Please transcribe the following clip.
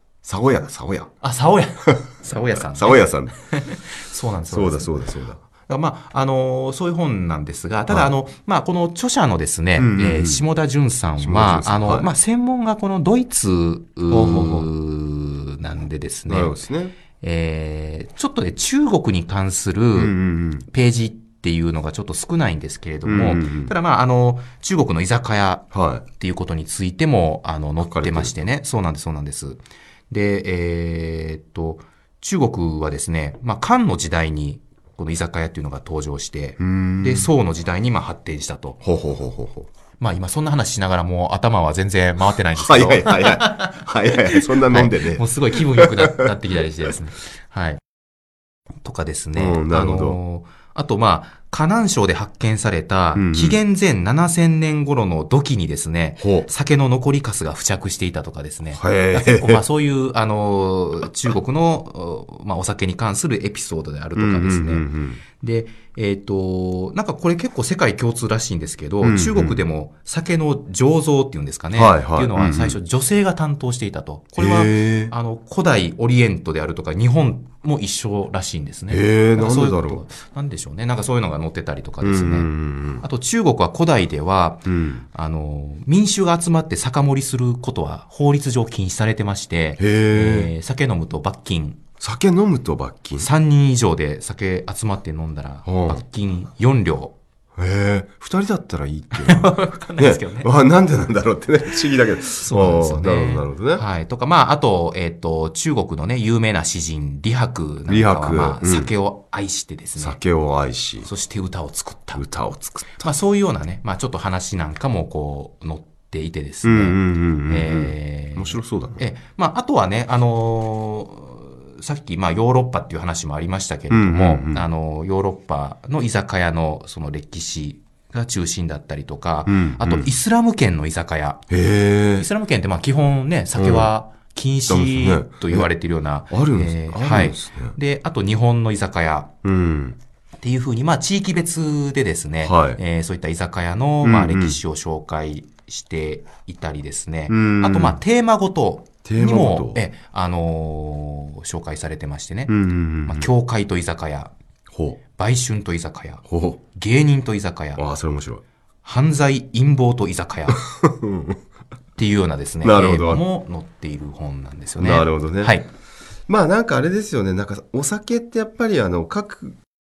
サゴヤだ、サゴヤ。あ、さおや。さおやさんね、サゴヤ さん。そうなんです。そうなんでだすそうだそうだ。だからまあ、あのーそういう本なんですが、ただ、はいあの、まあ、この著者のですね、うんうんうんえー下田淳さん下田は淳、さんあの、はいまあ、専門がこのドイツ、うほうほうほーなんでですねなる、ほどですね。えーちょっとね、中国に関すうんうるんページっていうのがちょっと少ないんですけれども、うんうんうんただまあ、あの、中国の居酒屋うん。はい。っていうことについても、あの、載ってましてね。そうなんです、そうなんです。で、えーっと、中国はですね、まあ、漢の時代に、この居酒屋っていうのが登場してう、ん。で、宋の時代にまあ発展したと。ほうほうほうほうほう。 まあ、今そんな話しながらもう頭は全然回ってないんですけ早ど。い早い。早い早い。そんな飲んでねも。うすごい気分良くななってきたりし てですね。はい。とかですね。うんなるほどあのーあと、まあ、河南省で発見されたうんうん、紀元前7000年頃の土器にですね、ほ酒の残りカスが付着していたとかですね。う。へ結え。構まあそういう、あのー、中国の、おまあ、お酒に関するエピソードであるとかでうんうすね。んうんで、えっ、と、なんかこれ結構世界共通らしいんですけど、うんうん中国でも酒の醸造っていうんですかね。はいはいっていうのは最初女性が担当していたと。これは、へーあの、古代オリエントであるとか、日本も一緒らしいんですね。へーかそういうことなんでだろなんでしょうね。なんかそういうのが載ってたりとかうんですね。うんあと中国は古代では、うんうん。あの、民衆が集まって酒盛りすることは法律上禁止されてまして、へえ。えー酒飲むと罰金酒飲むと罰金3人以上で酒集まって飲んだら、うん罰金4両。ええ二人だったらいいって いうわかんないですけどね。あなんでなんだろうってね、 不思議だけど。そうなんですよあーね。なるほど、なるほどね。はい。とか、まあ、あと、えっ、と、中国のね、有名な詩人、李白なんかは、李白まあ、うん酒を愛してですね、酒を愛し、そして歌を作った。歌を作っまあ、そういうようなね、まあ、ちょっと話なんかも、こう、載っていてですた。ね。んえー面白そうだね。え、まあ、あとはね、あのーさっき、まあ、ヨーロッパっていう話もありましたけれども、うんうんうんあの、ヨーロッパの居酒屋の、その歴史が中心だったりとか、うんうんあと、イスラム圏の居酒屋。へえイ。スラム圏って、まあ、基本ね、酒はう禁ん止と言われてるような。あるんですねえーあはるんいですね。で、あと、日本の居酒屋。うん。っていうふうに、まあ、地域別でですね、はいえーそういった居酒屋の、まあ、うんうん歴史を紹介していたりですね、うんあと、まあ、テーマごとにも、テーマごとえあのー紹介されてましてね、うんうんうん。まあ、教会と居酒屋、ほ売春と居酒屋う。、ほ芸人と居酒う。屋、ああ、それ面白い。犯罪陰謀と 居酒屋。っていうようなですね。なるほどえーも載っている本なんですよね。なるほどねはい。まあなんかあれですよね、なんかお酒ってやっぱりあの、各